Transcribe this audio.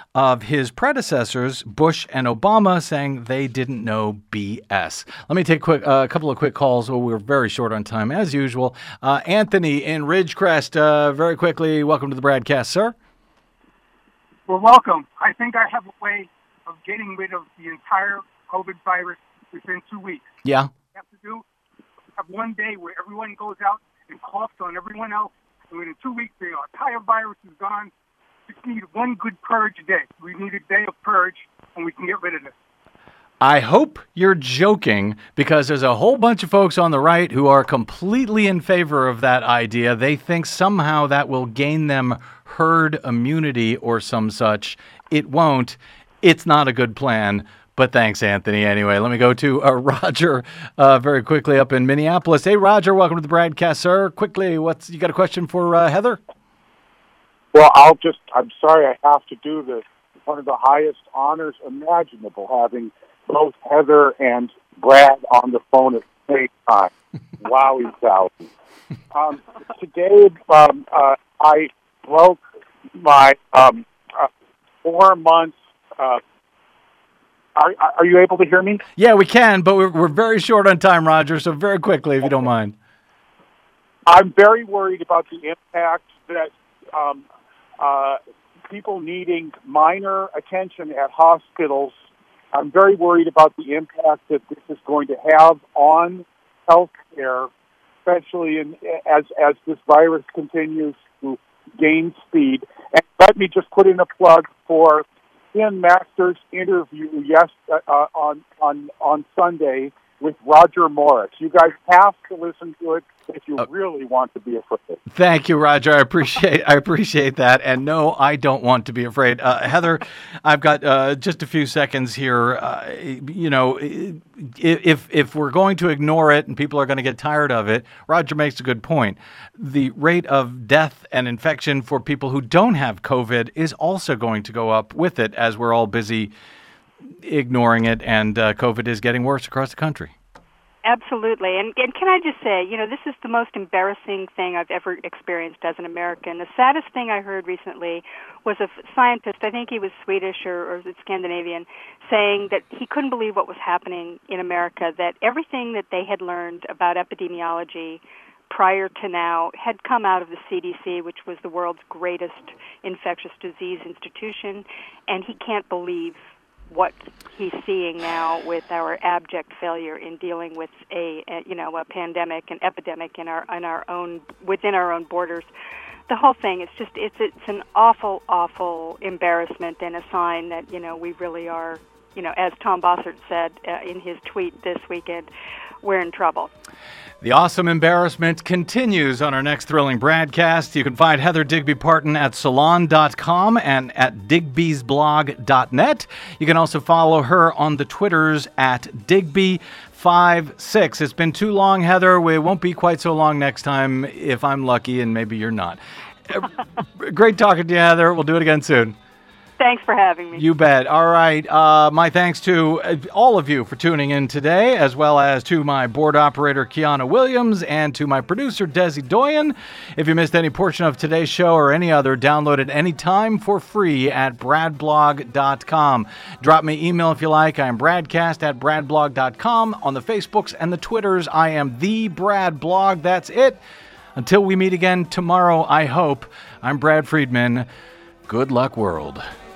of his predecessors, Bush and Obama, saying they didn't know BS. Let me take quick, uh, a couple of quick calls. Well, we're very short on time, as usual. Uh, Anthony in Ridgecrest, uh, very quickly, welcome to the BradCast, sir. Well, welcome. I think I have a way of getting rid of the entire COVID virus within two weeks. Yeah. have to do have one day where everyone goes out and coughs on everyone else, and within two weeks the entire virus is gone. Just need one good purge a day. We need a day of purge, and we can get rid of this. I hope you're joking because there's a whole bunch of folks on the right who are completely in favor of that idea. They think somehow that will gain them herd immunity or some such. It won't. It's not a good plan. But thanks, Anthony. Anyway, let me go to uh, Roger uh, very quickly up in Minneapolis. Hey, Roger, welcome to the BradCast, sir. Quickly, what's you got a question for uh, Heather? Well, I'll just, I'm sorry I have to do this. One of the highest honors imaginable, having both Heather and Brad on the phone at the same time. Wowie zowie. Um, today, um, uh, I broke my um, uh, four months. Are, are you able to hear me? Yeah, we can, but we're, we're very short on time, Roger. So very quickly, if you don't mind. I'm very worried about the impact that um, uh, people needing minor attention at hospitals. I'm very worried about the impact that this is going to have on healthcare, especially in, as as this virus continues to gain speed. And let me just put in a plug for Ian Masters' interview yes uh, uh, on on on Sunday with Roger Morris. You guys have to listen to it if you really want to be afraid. Thank you, Roger. I appreciate I appreciate that. And no, I don't want to be afraid. Uh, Heather, I've got uh, just a few seconds here. Uh, you know, if if we're going to ignore it and people are going to get tired of it, Roger makes a good point. The rate of death and infection for people who don't have COVID is also going to go up with it as we're all busy ignoring it, and uh, COVID is getting worse across the country. Absolutely. And, and can I just say, you know, this is the most embarrassing thing I've ever experienced as an American. The saddest thing I heard recently was a scientist, I think he was Swedish or, or Scandinavian, saying that he couldn't believe what was happening in America, that everything that they had learned about epidemiology prior to now had come out of the CDC, which was the world's greatest infectious disease institution, and he can't believe what he's seeing now with our abject failure in dealing with a, a you know a pandemic, an epidemic in our in our own within our own borders. The whole thing it's just it's it's an awful awful embarrassment and a sign that you know we really are you know as Tom Bossert said uh, in his tweet this weekend we're in trouble. The awesome embarrassment continues on our next thrilling broadcast. You can find Heather Digby Parton at salon.com and at digby'sblog.net. You can also follow her on the Twitters at Digby56. It's been too long, Heather. We won't be quite so long next time if I'm lucky and maybe you're not. Great talking to you, Heather. We'll do it again soon. Thanks for having me. You bet. All right. Uh, my thanks to uh, all of you for tuning in today, as well as to my board operator, Kiana Williams, and to my producer, Desi Doyen. If you missed any portion of today's show or any other, download it anytime for free at bradblog.com. Drop me email if you like. I am bradcast at bradblog.com. On the Facebooks and the Twitters, I am the Brad Blog. That's it. Until we meet again tomorrow, I hope. I'm Brad Friedman. Good luck, world